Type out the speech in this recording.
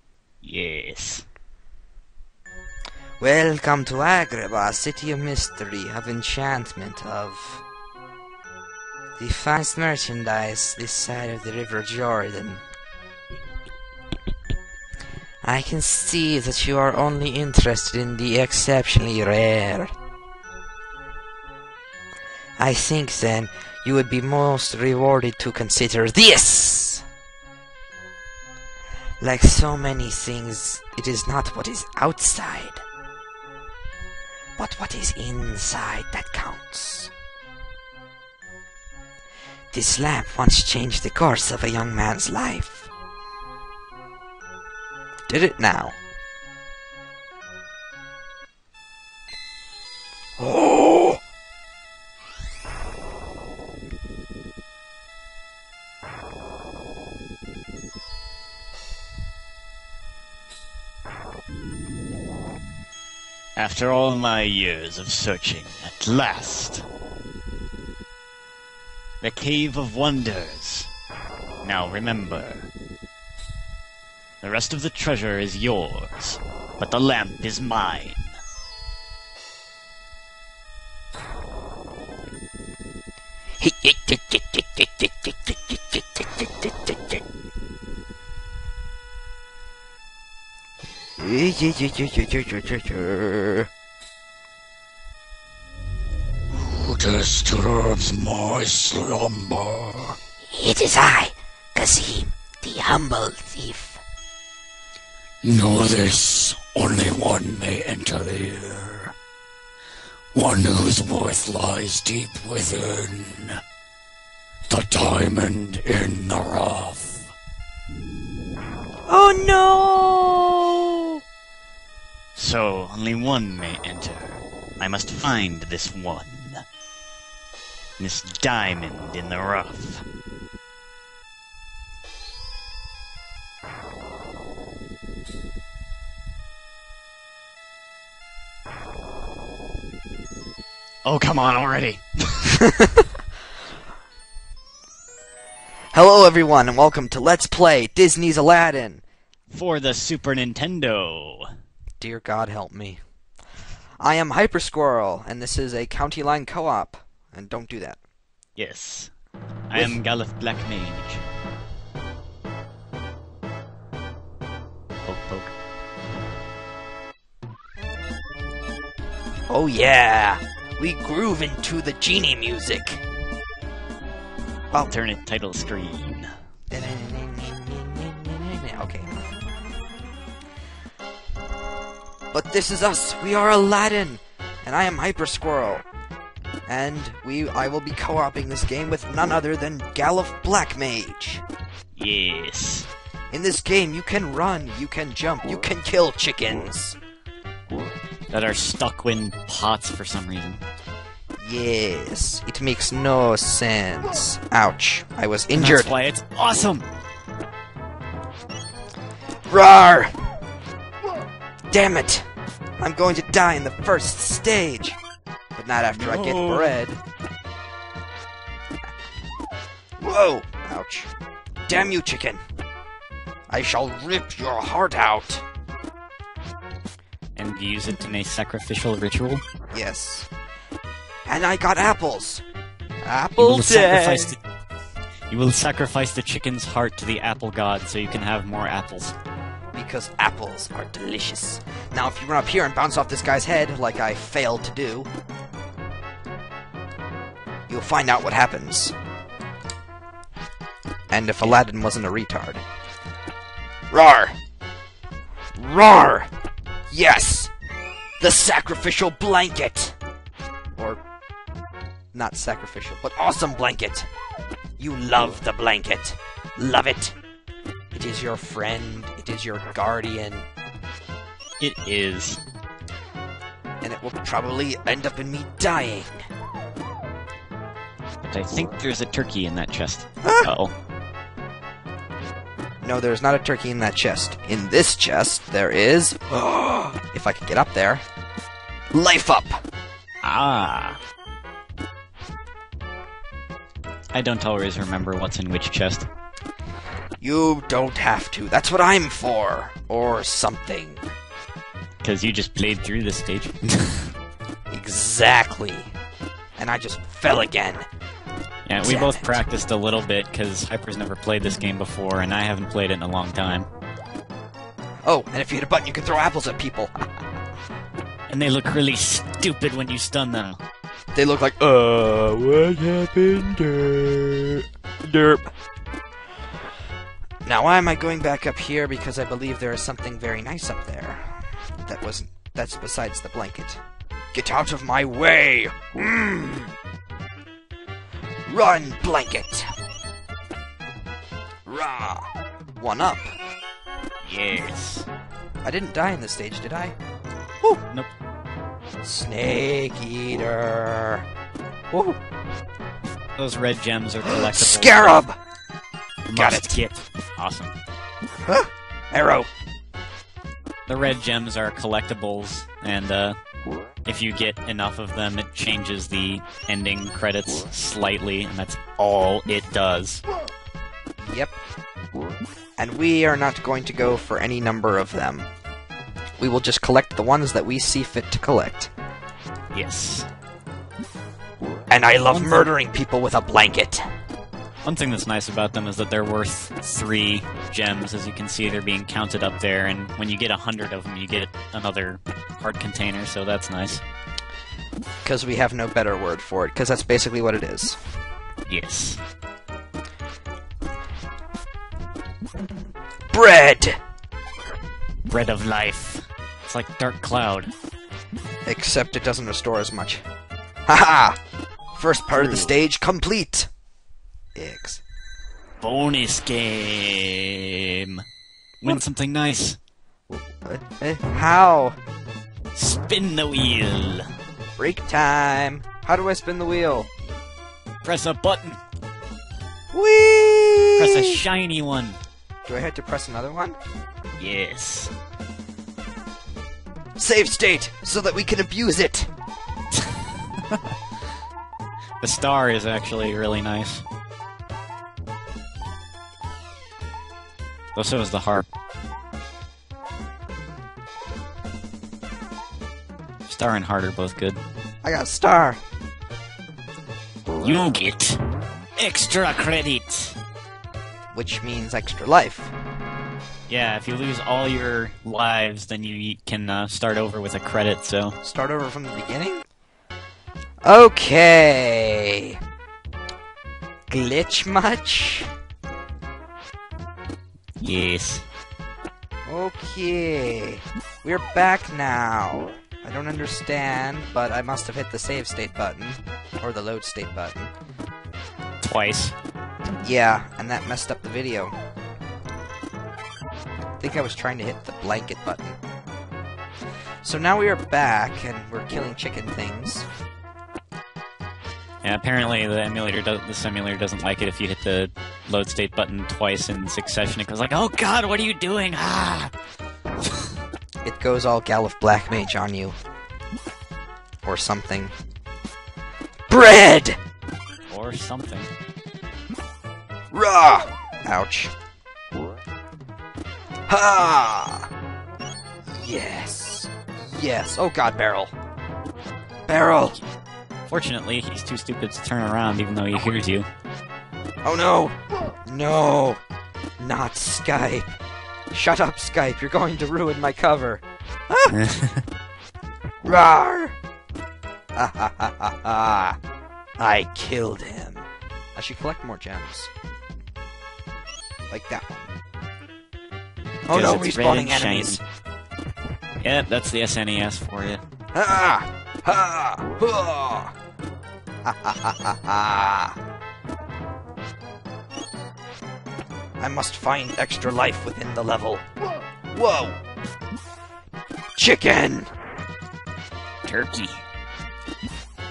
Yes. Welcome to Agrabah, city of mystery, of enchantment, of the finest merchandise this side of the River Jordan. I can see that you are only interested in the exceptionally rare. I think then you would be most rewarded to consider this! Like so many things, it is not what is outside, but what is inside that counts. This lamp once changed the course of a young man's life. Did it now? Oh! After all my years of searching, at last. The Cave of Wonders. Now remember. The rest of the treasure is yours, but the lamp is mine. Who disturbs my slumber? It is I, Gazeem, the humble thief. Know this, only one may enter here. One whose worth lies deep within. The diamond in the rough. Oh no! So, only one may enter. I must find this one. This diamond in the rough. Oh, come on already! Hello everyone and welcome to Let's Play Disney's Aladdin. For the Super Nintendo! Dear God help me. I am Hyper Squirrel and this is a County Line co-op. And don't do that. Yes. I am Galuf Black Mage. Poke, poke. Oh yeah! We groove into the genie music. Alternate title screen. But this is us. We are Aladdin, and I am Hyper Squirrel. And we, I will be co-oping this game with none other than Galuf Black Mage. Yes. In this game, you can run, you can jump, you can kill chickens. That are stuck in pots for some reason. Yes, it makes no sense. Ouch! I was And injured. That's why it's awesome! Rar! Damn it! I'm going to die in the first stage! But not after I get bread. Whoa! Ouch. Damn you, chicken! I shall rip your heart out! And use it in a sacrificial ritual. Yes. And I got apples! Apple will day! sacrifice the, You will sacrifice the chicken's heart to the apple god so you can have more apples. Because apples are delicious. Now, if you run up here and bounce off this guy's head, like I failed to do, you'll find out what happens. And if Aladdin wasn't a retard. Rar! Rar! Yes! The sacrificial blanket! Or, not sacrificial, but awesome blanket! You love the blanket. Love it. It is your friend, it is your guardian, It is. and it will probably end up in me dying. But I think there's a turkey in that chest. Ah! Uh-oh. No, there's not a turkey in that chest. In this chest, there is. if I could get up there. Life up! Ah. I don't always remember what's in which chest. You don't have to. That's what I'm for. Or something. Because you just played through this stage. Exactly. And I just fell again. yeah, we Damn both it. practiced a little bit because Hyper's never played this game before, and I haven't played it in a long time. Oh, and if you hit a button, you can throw apples at people. And they look really stupid when you stun them. they look like, uh, what happened? Derp. Derp. Now, why am I going back up here? Because I believe there is something very nice up there. That wasn't. That's besides the blanket. Get out of my way! Mm. Run, blanket! Rah! One up. Yes. I didn't die in this stage, did I? Woo! Nope. Snake Eater! Woo! Those red gems are collectible. Scarab! Got Must it. Get. Awesome. Huh? Arrow! The red gems are collectibles, and uh, if you get enough of them, it changes the ending credits slightly, and that's all it does. Yep. And we are not going to go for any number of them. We will just collect the ones that we see fit to collect. Yes. And I love murdering people with a blanket. One thing that's nice about them is that they're worth three gems. As you can see, they're being counted up there, and when you get a hundred of them, you get another heart container, so that's nice. Because we have no better word for it, because that's basically what it is. Yes. Bread! Bread of life. It's like Dark Cloud. Except it doesn't restore as much. Haha! First part of the stage complete! X. Bonus game. Win something nice. Uh, uh, how? Spin the wheel. Break time! How do I spin the wheel? Press a button. Whee! Press a shiny one. Do I have to press another one? Yes. Save state, so that we can abuse it! The star is actually really nice. Also is the harp. Star and heart are both good. I got star! You get extra credit. Which means extra life. Yeah, if you lose all your lives, then you can uh, start over with a credit. So Start over from the beginning? Okay. Glitch much? Yes, Okay. We're back now. I don't understand, but I must have hit the save state button. Or the load state button. twice. Yeah, and that messed up the video. I think I was trying to hit the blanket button. So now we are back, and we're killing chicken things. Yeah, apparently the emulator does the simulator doesn't like it if you hit the load state button twice in succession. It goes like, "Oh God, what are you doing?" Ah. It goes all Galuf Black Mage on you. Or something. Bread! Or something. Rah! Ouch. Ha! Yes. Yes. Oh god, Barrel. Barrel! Fortunately, he's too stupid to turn around, even though he hears you. Oh no! No! Not Skype. Shut up, Skype. You're going to ruin my cover. Ah! Rar! Ha ha ha ha ha! I killed him. I should collect more gems. Like that one. Oh no, respawning shiny. enemies. Yep, that's the SNES for you. Ha! Ha! Ha! I must find extra life within the level. Whoa! Chicken! Turkey.